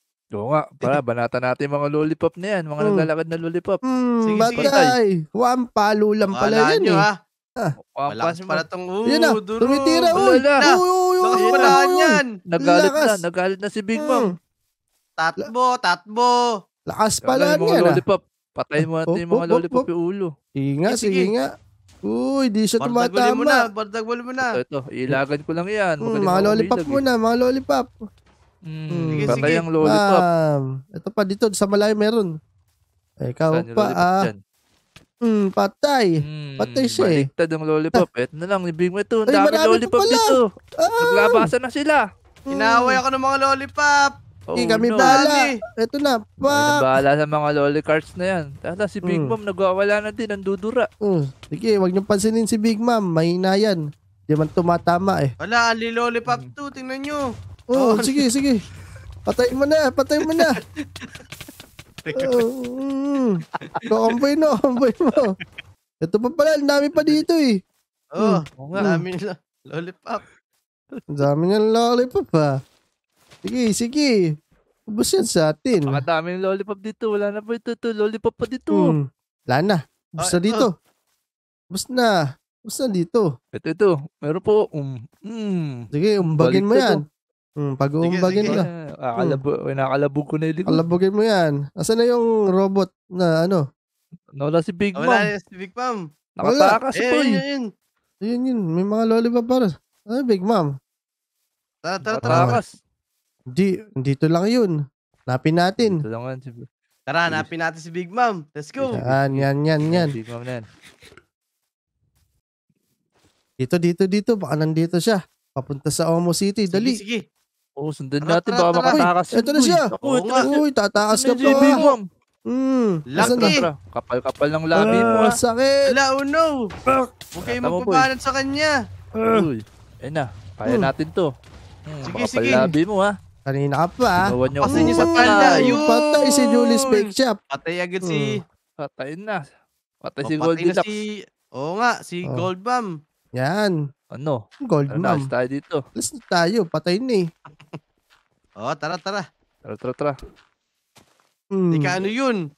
Oo nga, para banata natin mga lollipop na yan. Mga Mm. naglalakad na lollipop. Hmm, Sige, sige. batay. One palo lang pala Wala yan niyo eh. ha. Ang Malakas mo. pala tong uh, Yan na, duro. tumitira Wala uy. na. Uy, uy, uy, uy, yan. Nagalit na, nagalit na si Big Hmm, Mom. Tatbo, tatbo. Lakas pala yung mga yan ah. lollipop. Patayin mo natin Oh, yung mga oh, oh, lollipop oh. yung ulo. Sige nga, Sige, nga. Uy, di siya Bardagulin mo na, tumatama. bardagulin mo na. Ito, ito. Ilagan ko lang yan. Hmm, Magaling mga lollipop umilag, muna, mga lollipop. Hmm, Sige, patay sige. ang lollipop. Ma'am, ito pa dito, sa malayo meron. Eh, Ikaw Saan yung pa lollipop ah. dyan? Hmm, patay. Hmm, patay siya eh. Baliktad ang lollipop. Eto na lang, ibig mo ito. Ang Ay, dami marami pa lollipop pala. dito. Ah, Naglabasan na sila. Inaaway ako ng mga lollipop. Oh, Hindi kami no. bahala. Ito na, na pak. bahala sa mga lollicards na yan. Tata si Big Hmm. Mom nagwawala na din, ang dudura. Oh, sige, wag niyo pansinin si Big Ma'am. Mahina yan. Di man tumatama eh. Wala, ali lollipop to, tingnan nyo. Oh, Oh. sige, sige. Patay mo na, patay mo na. Oh, mm. Kakamboy no, kamboy mo. Ito pa pala, ang dami pa dito eh. Oh, Oo nga. dami nila. Lollipop. Ang dami ng lollipop ha. Sige, sige. Ubus yan sa atin. Mga daming lollipop dito. Wala na pa ito. ito. Lollipop pa dito. Hmm. Wala na. Ubus na Ah, dito. Ubus na. Ubus na dito. Ito, ito. Meron po. Um, mm. Sige, umbagin mo yan. Hmm, pag uumbagin sige. mo. Eh, akalabo, nakalabog ko na yung likod. Alabugin mo yan. Asan na yung robot na ano? Nawala si Big Mom. na si Big Mom. Nakatakas po yun, eh. yun, yun. Ayun yun, may mga lollipop para. Ay, Big Ma'am. Tara, tara, tara. Nakatakas. Di, dito lang yun. Napin natin. Ito lang yan si Tara, hanapin natin si Big Mom. Let's go. Yan, yan, yan, yan. Big Mom na yan. Dito, dito, dito. Baka nandito siya. Papunta sa Omo City. Dali. Sige, sige. Oo, sundan Tara, natin. Baka makatakas eto na siya. Oo ito na. Uy, tatakas ka pa. Hmm. Na? Tara, Kapal-kapal ng labi mo Ah, ah. sakit. Wala, oh no. Huwag kayo magpapalan sa kanya. Uy, ayun na. Kaya Hmm. natin to. Hmm, Sige, sige. labi mo ha. Kanina ka pa. ah. Gawan niyo Kasi niyo sa pala, Oh, yun. Patay si Julie's Bake Shop. Patay agad si... Patay na. Patay Oh, si na si... Oo nga, si Oh. Gold Bomb. Yan. Ano? Gold Ano na, Ma'am. tayo dito. Alas na tayo. Patay na eh. Oh, tara, tara. Tara, tara, tara. Hmm. Teka, ano yun?